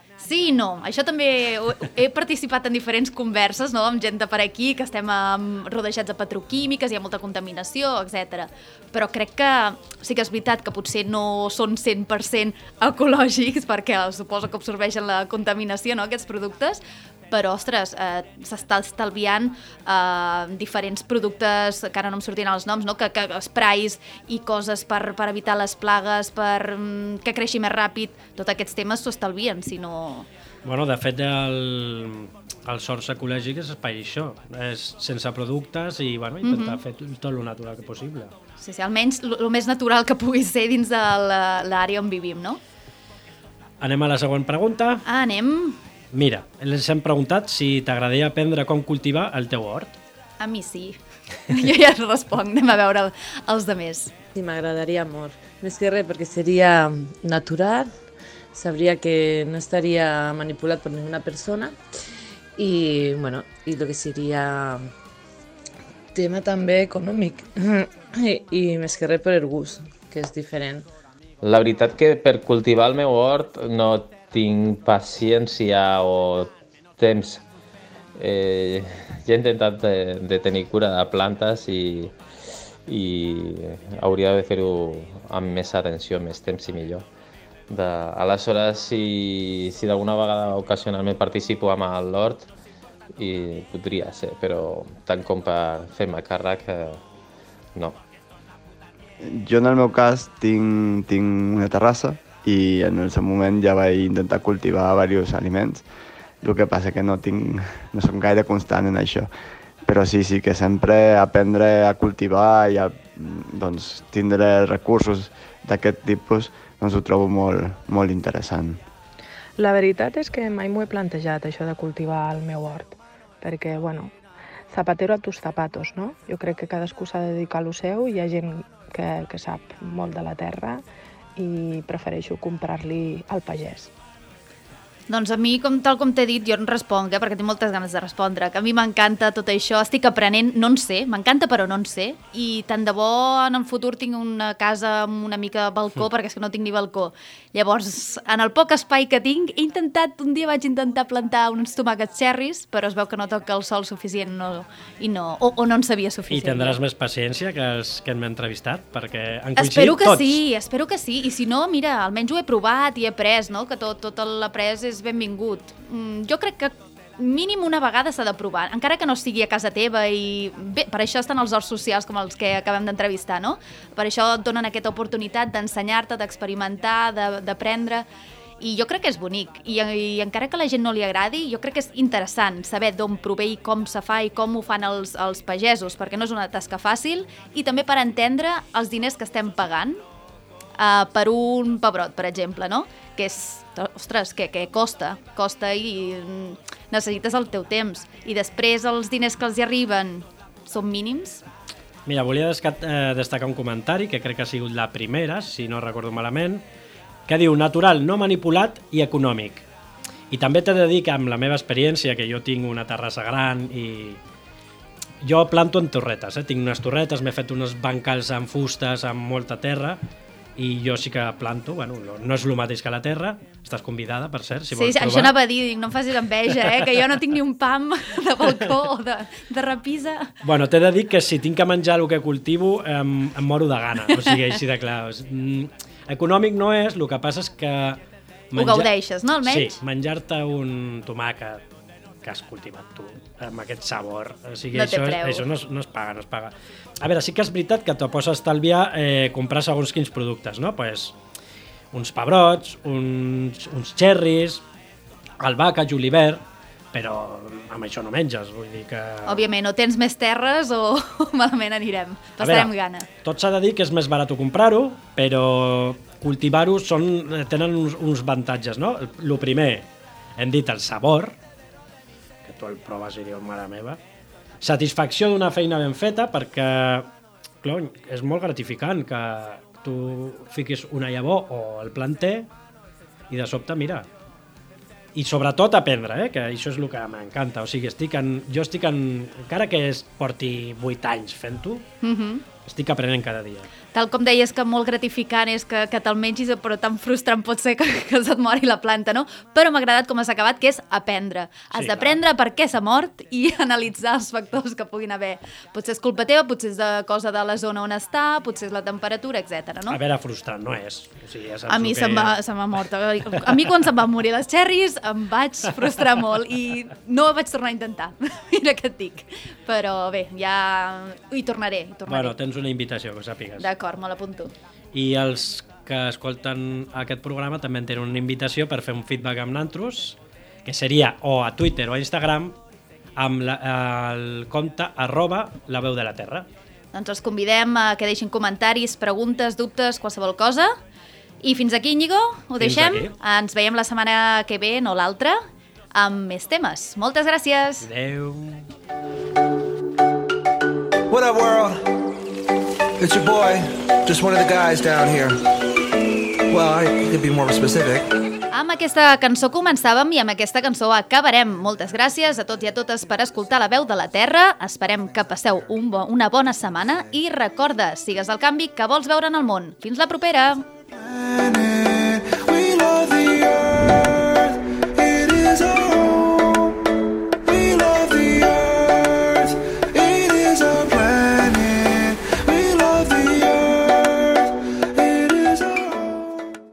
Sí i no. Això també he participat en diferents converses no? amb gent de per aquí, que estem rodejats de petroquímiques, hi ha molta contaminació, etc. Però crec que sí que és veritat que potser no són 100% ecològics, perquè suposo que absorbeixen la contaminació, no?, aquests productes, però, ostres, eh, s'està estalviant eh, diferents productes, que ara no em sortien els noms, no? que, que sprays i coses per, per evitar les plagues, per mm, que creixi més ràpid, tots aquests temes s'ho estalvien, si no... Bueno, de fet, el, el source ecològic és per això. És sense productes i bueno, intentar Mhm. fer tot el natural que possible. Sí, sí, almenys el més natural que pugui ser dins de l'àrea on vivim, no? Anem a la següent pregunta. Ah, anem... Mira, els hem preguntat si t'agradaria aprendre com cultivar el teu hort. A mi sí. jo ja es responc, anem a veure el, els de més. Sí, m'agradaria molt. Més que res, perquè seria natural, sabria que no estaria manipulat per ninguna persona i, bueno, i el que seria tema també econòmic I, i més que res per el gust, que és diferent. La veritat que per cultivar el meu hort no tinc paciència o temps. Eh, ja he intentat de, de tenir cura de plantes i, i hauria de fer-ho amb més atenció, més temps i millor. De, aleshores, si, si d'alguna vegada ocasionalment participo amb l'hort, i podria ser, però tant com per fer-me càrrec, eh, no. Jo en el meu cas tinc, tinc una terrassa i en el seu moment ja vaig intentar cultivar diversos aliments. El que passa que no, tinc, no soc gaire constant en això. Però sí, sí que sempre aprendre a cultivar i a doncs, tindre recursos d'aquest tipus doncs ho trobo molt, molt interessant. La veritat és que mai m'ho he plantejat, això de cultivar el meu hort, perquè, bueno, zapatero a tus zapatos, no? Jo crec que cadascú s'ha de dedicar a lo seu, hi ha gent que, que sap molt de la terra i prefereixo comprar-li al pagès. Doncs a mi, com, tal com t'he dit, jo en responc, eh, perquè tinc moltes ganes de respondre, que a mi m'encanta tot això, estic aprenent, no en sé, m'encanta però no en sé, i tant de bo en el futur tinc una casa amb una mica de balcó, Mm. perquè és que no tinc ni balcó. Llavors, en el poc espai que tinc, he intentat, un dia vaig intentar plantar uns tomàquets xerris, però es veu que no toca el sol suficient no, i no, o, o no en sabia I suficient. tindràs més paciència que els que hem entrevistat, perquè han Espero coincidit que tots. sí, espero que sí. I si no, mira, almenys ho he provat i he après, no? Que tot, tot l'après és benvingut. Mm, jo crec que mínim una vegada s'ha de provar, encara que no sigui a casa teva i bé, per això estan els horts socials com els que acabem d'entrevistar, no? Per això et donen aquesta oportunitat d'ensenyar-te, d'experimentar, de- d'aprendre i jo crec que és bonic I, i encara que la gent no li agradi jo crec que és interessant saber d'on prové i com se fa i com ho fan els, els pagesos perquè no és una tasca fàcil i també per entendre els diners que estem pagant uh, per un pebrot, per exemple, no? Que és, ostres, que, que costa, costa i mm, necessites el teu temps. I després els diners que els hi arriben són mínims. Mira, volia eh, destacar un comentari que crec que ha sigut la primera, si no recordo malament, que diu natural, no manipulat i econòmic. I també t'he de dir que amb la meva experiència, que jo tinc una terrassa gran i jo planto en torretes, eh? tinc unes torretes, m'he fet uns bancals amb fustes, amb molta terra, i jo sí que planto, bueno, no- no és el mateix que la terra, estàs convidada, per cert, si sí, vols això provar. anava a dir, dic, no em facis enveja, eh? que jo no tinc ni un pam de balcó o de, de repisa. Bueno, t'he de dir que si tinc que menjar el que cultivo, em, em moro de gana, o sigui, així de clar. És, mm, econòmic no és, el que passa és que... Ho gaudeixes, no, almenys? Sí, menjar-te un tomàquet que has cultivat tu, amb aquest sabor. O sigui, No té això, preu. això no, es, no es paga, no es paga. A veure, sí que és veritat que te pots estalviar eh, comprar segons quins productes, no? Pues, uns pebrots, uns, uns xerris, albahaca, julivert, però amb això no menges, vull dir que... Òbviament, o tens més terres o, malament anirem. Passarem veure, gana. Tot s'ha de dir que és més barat comprar-ho, però cultivar-ho tenen uns, uns avantatges, no? El, primer, hem dit el sabor, tu el proves i dius, mare meva, satisfacció d'una feina ben feta perquè clar, és molt gratificant que tu fiquis una llavor o el planter i de sobte, mira, i sobretot aprendre, eh? que això és el que m'encanta. O sigui, estic en, jo estic en... Encara que es porti 8 anys fent-ho, Mm -hmm. Estic aprenent cada dia. Tal com deies que molt gratificant és que, que te'l mengis, però tan frustrant pot ser que, que se't mori la planta, no? Però m'ha agradat com has acabat, que és aprendre. Has Sí, d'aprendre per què s'ha mort i analitzar els factors que puguin haver. Potser és culpa teva, potser és de cosa de la zona on està, potser és la temperatura, etc. no? A veure, frustrant no és. O sigui, ja A mi que se'm va, se m'ha mort. A mi quan se'm van morir les cherries em vaig frustrar molt i no ho vaig tornar a intentar. Mira què et dic. Però bé, ja hi tornaré. Hi tornaré. Bueno, tens una invitació, que ho sàpigues. D'acord, me l'apunto. I els que escolten aquest programa també tenen una invitació per fer un feedback amb nantros, que seria o a Twitter o a Instagram amb la, el compte arroba la veu de la terra. Doncs els convidem a que deixin comentaris, preguntes, dubtes, qualsevol cosa. I fins aquí, Íñigo, ho Fins deixem. aquí. Ens veiem la setmana que ve, no l'altra, amb més temes. Moltes gràcies. Adeu. What up, world? It's your boy, just one of the guys down here. Well, I could be more specific. Amb aquesta cançó començàvem i amb aquesta cançó acabarem. Moltes gràcies a tots i a totes per escoltar la veu de la Terra. Esperem que passeu un bo, una bona setmana i recorda, sigues el canvi que vols veure en el món. Fins la propera!